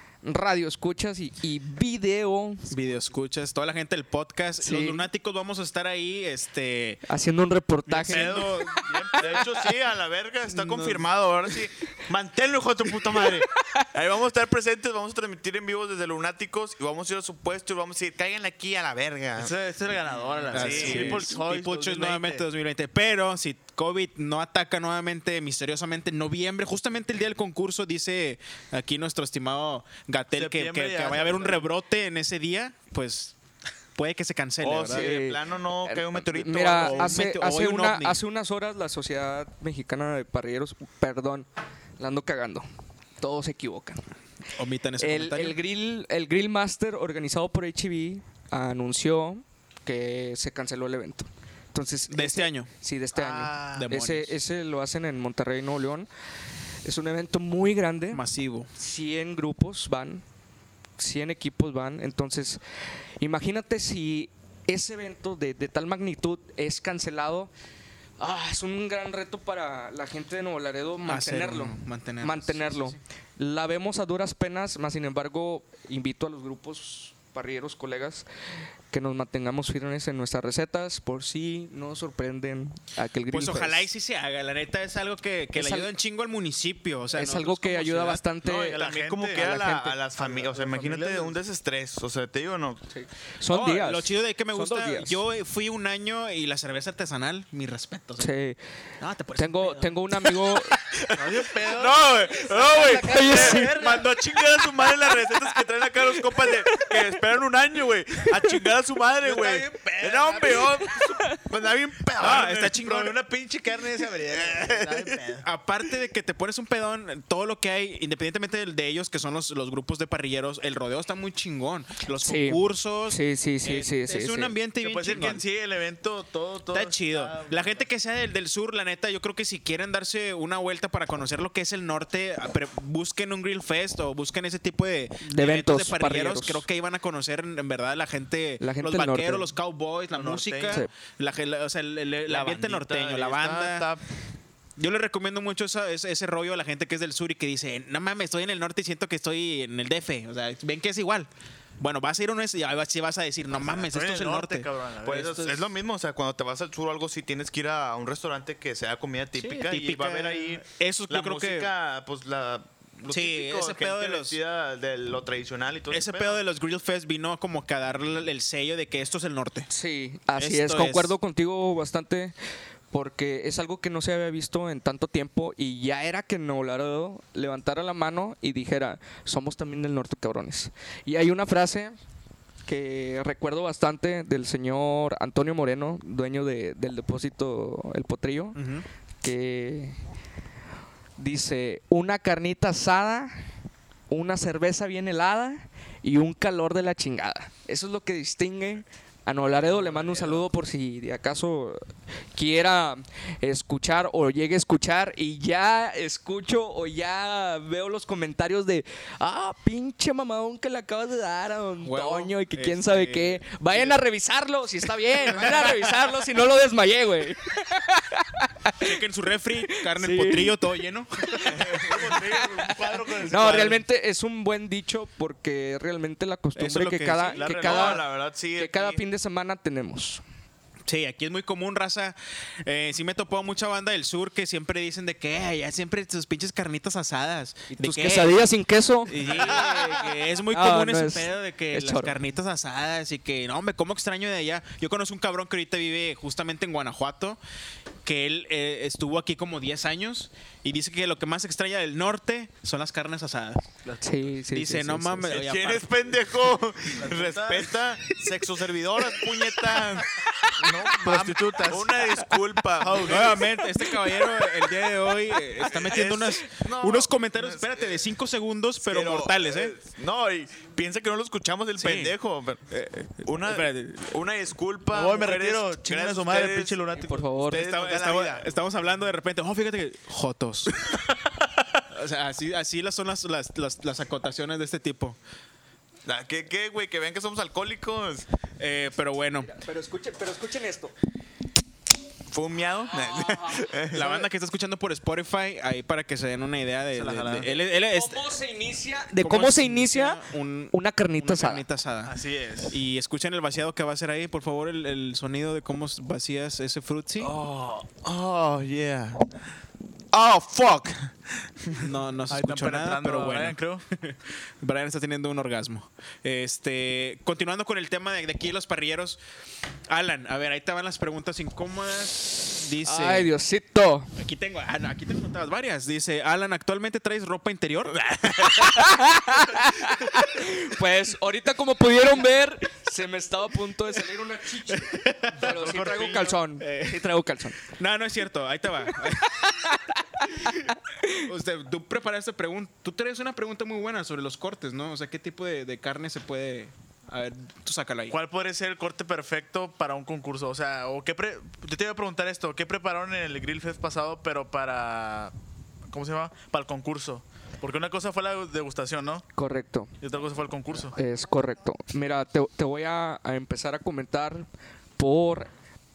radioescuchas y, y video Video escuchas, toda la gente del podcast. Sí. Los lunáticos vamos a estar ahí, este. haciendo un reportaje. Pedo. Bien, De hecho, sí, a la verga, está confirmado. Ahora sí, manténlo, hijo de tu puta madre. Ahí vamos a estar presentes, vamos a transmitir en vivo desde Lunáticos y vamos a ir a su puesto y vamos a decir, cáiganle aquí a la Ah. verga. Ese, ese es el ganador. a La Así sí, es. People's Choice People's 2020. Choice nuevamente 2020. Pero si COVID no ataca nuevamente misteriosamente en noviembre, justamente el día del concurso, dice aquí nuestro estimado Gatel que, que- Septiembre que ya, vaya a haber un rebrote en ese día, pues puede que se cancele. Oh, O ¿verdad? si de plano no cae un meteorito. Mira, o un hace, mete- o hace hay un una- ovni. hace unas horas la Sociedad Mexicana de Parrilleros, perdón, la ando cagando. Todos se equivocan. Omitan ese El, comentario. el grill, el grill Master organizado por HB anunció que se canceló el evento. Entonces, de este año. Sí, de este Ah, año. demonios. Ese, ese lo hacen en Monterrey, Nuevo León. Es un evento muy grande. Masivo. 100 grupos van, 100 equipos van. Entonces, imagínate si ese evento de, de tal magnitud es cancelado. Ah, es un gran reto para la gente de Nuevo Laredo mantenerlo. Hacerlo, mantenerlo, Mantenerlo. La vemos a duras penas, más sin embargo, invito a los grupos parrilleros, colegas, que nos mantengamos firmes en nuestras recetas por si nos sorprenden aquel grill Pues ojalá y fest. sí se haga. La neta es algo que, que Es le al- ayuda un chingo al municipio. O sea, es nosotros algo que como ayuda ciudad- bastante. No, y también como que a a, la la- gente. a las familias, o sea, imagínate un desestrés, o sea, te digo, no. Sí. Son No, días. Lo chido de que me son dos gusta. días. Yo eh, fui un año y la cerveza artesanal, mi respeto. Sí. No, te pones Tengo, un pedo. tengo un amigo. No, güey, no, güey. Oye, sí. Eh, Mandó a chingar a su madre las recetas que traen acá los compas de que esperan un año, güey. A chingar a su madre, güey. oh, Era un peor. Mandaba pues, bien pedo. Ah, está chingón. Una pinche carne esa Aparte de que te pones un pedón, todo lo que hay, independientemente del- de ellos, que son los, los grupos de parrilleros, el rodeo está muy chingón. Los Sí. concursos. Sí, sí, sí, eh, sí, Es sí, un sí. ambiente Que bien puede ser que chingón. en sí el evento, todo, todo. Está chido. La gente que sea del, del sur, la neta, yo creo que si quieren darse una vuelta para conocer lo que es el norte, a- pre- busquen un Grill Fest o busquen ese tipo de, De eventos, de parrilleros. parrilleros. Creo que ahí van a conocer en, en verdad la gente, La gente los del vaqueros, norte. los cowboys, la música, Sí. la, gen- la- o sea, el, el- el ambiente norteño, la está- banda. está- Yo le recomiendo mucho esa- ese, ese rollo a la gente que es del sur y que dice, no mames, estoy en el norte y siento que estoy en el DF. O sea, ven que es igual. Bueno, vas a ir uno y ahí vas- sí vas a decir, no mames, estoy esto en es el el norte, norte. cabrón, la Pues verga. es, es lo mismo, o sea, cuando te vas al sur o algo así, tienes que ir a un restaurante que sea comida típica, Pues, y típica. va a haber ahí Eso la yo creo que- música, pues la lo Sí, típico, ese gente pedo de los- vestida de lo tradicional y todo Ese pedo de los Grill Fest vino como que a darle el sello de que esto es el norte. Sí, así es. Esto Concuerdo es. contigo bastante porque es algo que no se había visto en tanto tiempo y ya era que Nuevo Laredo levantara la mano y dijera, somos también del norte, cabrones. Y hay una frase que recuerdo bastante del señor Antonio Moreno, dueño de- del depósito El Potrillo, que dice, una carnita asada, una cerveza bien helada y un calor de la chingada. Eso es lo que distingue a Nuevo Laredo. Le mando un saludo por si de acaso quiera escuchar o llegue a escuchar y ya escucho o ya veo los comentarios de, ah, pinche mamadón que le acabas de dar a don Huevo, Toño y que quién sabe este, qué. Vayan a revisarlo si está bien, vayan a revisarlo si no lo desmayé, güey. Chequen su refri, carne, el Sí. potrillo, todo lleno. No, realmente es un buen dicho porque realmente la Eso es costumbre lo que, que cada, sí, la que re- cada, no, la verdad, sí, que aquí- cada fin de semana tenemos. Sí, aquí es muy común, raza. Eh, sí me he topado mucha banda del sur que siempre dicen de que "Ay, ya siempre sus pinches carnitas asadas. ¿De Tus qué? quesadillas sin queso. Sí, que es muy No, común no ese es- pedo de que es las choro. carnitas asadas y que, no, me como extraño de allá. Yo conozco un cabrón que ahorita vive justamente en Guanajuato, que él eh, estuvo aquí como 10 años y dice que lo que más extraña del norte son las carnes asadas. Sí, sí, dice, sí, no sí, mames, oye, ¿Quién es aparte- pendejo? Respeta sexo servidoras, puñetas. No, prostitutas. Una disculpa. Nuevamente, este caballero el día de hoy eh, está metiendo Es- unas- no, unos comentarios, espérate, de 5 segundos, pero, mortales, ¿eh? No, y piensa que no lo escuchamos el Sí. pendejo. pero, eh, Una, Espérate. una disculpa. Me voy, me mujeres, retiro. Chingan a su madre, ustedes- pinche lunático. sí. Por favor. Ustedes Estaba- nos dan la estaba- vida. estamos hablando de repente, oh, fíjate que Jotos. o sea, así, así las son las, las, las- las acotaciones de este tipo. Ah, ¿Qué, qué, güey? Que vean que somos alcohólicos. Eh, pero bueno, Pero escuchen, pero escuchen esto. Fue un miado. La banda que está escuchando por Spotify, ahí para que se den una idea de. de- jalaron. de- él- él es- ¿Cómo se inicia? De Este, cómo cómo, se se inicia inicia un- una carnita una asada. carnita asada. Así es. Y escuchen el vaciado que va a hacer ahí, por favor, el, el sonido de cómo vacías ese frutzi. Oh, yeah. Oh, fuck. No, no se Ahí están escuchó nada, penetrando pero a bueno. Brian, creo. Brian está teniendo un orgasmo. Este, continuando con el tema de, de aquí los parrilleros. Alan, a ver, ahí te van las preguntas incómodas. Dice. Ay, Diosito. Aquí tengo, ah, no, aquí te preguntabas varias. Dice, Alan, ¿actualmente traes ropa interior? Pues ahorita como pudieron ver, se me estaba a punto de salir una chicha. Pero sí traigo calzón. Eh. Sí traigo calzón. no, no es cierto, ahí te va. Usted, tú preparaste pregunta. Tú traes una pregunta muy buena sobre los cortes, ¿no? O sea, ¿qué tipo de, de carne se puede. A ver, tú sácala ahí. ¿Cuál podría ser el corte perfecto para un concurso? O sea, o qué pre- yo te iba a preguntar esto, ¿qué prepararon en el Grill Fest pasado, pero para ¿cómo se llama? Para el concurso. Porque una cosa fue la degustación, ¿no? Correcto. Y otra cosa fue el concurso. Es correcto. Mira, te, te voy a, a empezar a comentar por